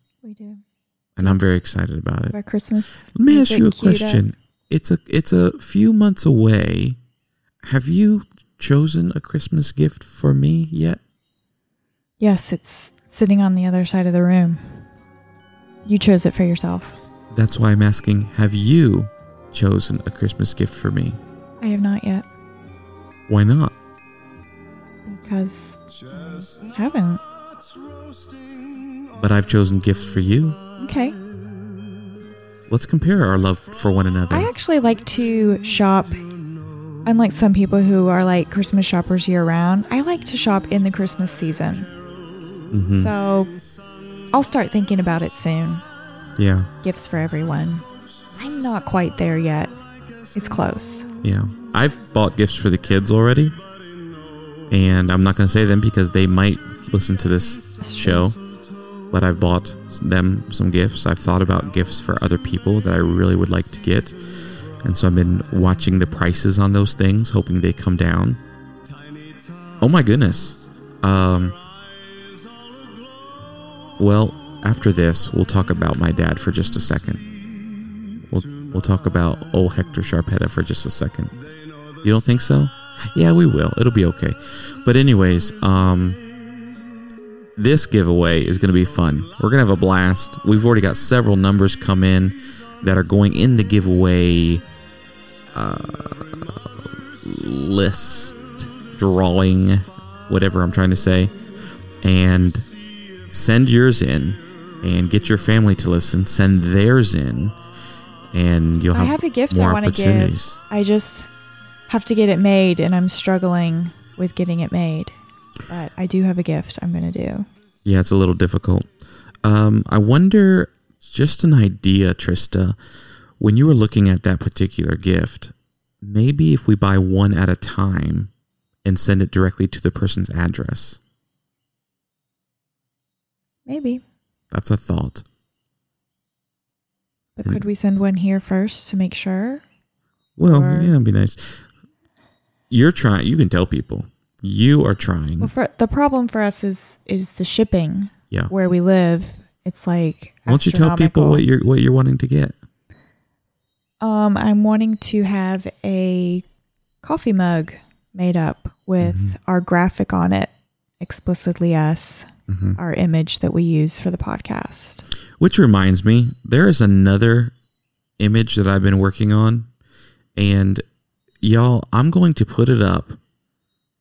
We do. and I'm very excited about it. Our Christmas. Let me ask you a queued up. question. It's a it's a few months away. Have you chosen a Christmas gift for me yet? Yes, it's sitting on the other side of the room. You chose it for yourself. That's why I'm asking, have you chosen a Christmas gift for me? I have not yet Why not? because I haven't. But I've chosen gifts for you. Okay. Let's compare our love for one another. I actually like to shop. Unlike some people who are like Christmas shoppers year round, I like to shop in the Christmas season. Mhm. So I'll start thinking about it soon. yeah, Gifts for everyone. I'm not quite there yet. It's close. yeah. I've bought gifts for the kids already. And I'm not going to say them because they might listen to this That's show. But I've bought them some gifts. I've thought about gifts for other people that I really would like to get. And so I've been watching the prices on those things, hoping they come down. Oh my goodness. Um, well, after this, we'll talk about my dad for just a second. We'll, we'll talk about old Hector Sharpetta for just a second. You don't think so? Yeah, we will. It'll be okay. But anyways, um, this giveaway is going to be fun. We're going to have a blast. We've already got several numbers come in that are going in the giveaway uh, list, drawing, whatever I'm trying to say. And send yours in and get your family to listen. Send theirs in. And you'll I have, have a gift more I want to give. I just have to get it made and I'm struggling with getting it made. But I do have a gift I'm going to do. Yeah, it's a little difficult. Um, I wonder, just an idea, Trista, when you were looking at that particular gift, maybe if we buy one at a time and send it directly to the person's address. Maybe. That's a thought. But could we send one here first to make sure? Well, Or- yeah, it'd be nice. You're trying. You can tell people you are trying. Well, for, the problem for us is is the shipping yeah. where we live. It's like Why don't you tell people astronomical. what you're what you're wanting to get? Um, I'm wanting to have a coffee mug made up with Mm-hmm. our graphic on it, explicitly us, Mhm. our image that we use for the podcast. Which reminds me, there is another image that I've been working on, and y'all, I'm going to put it up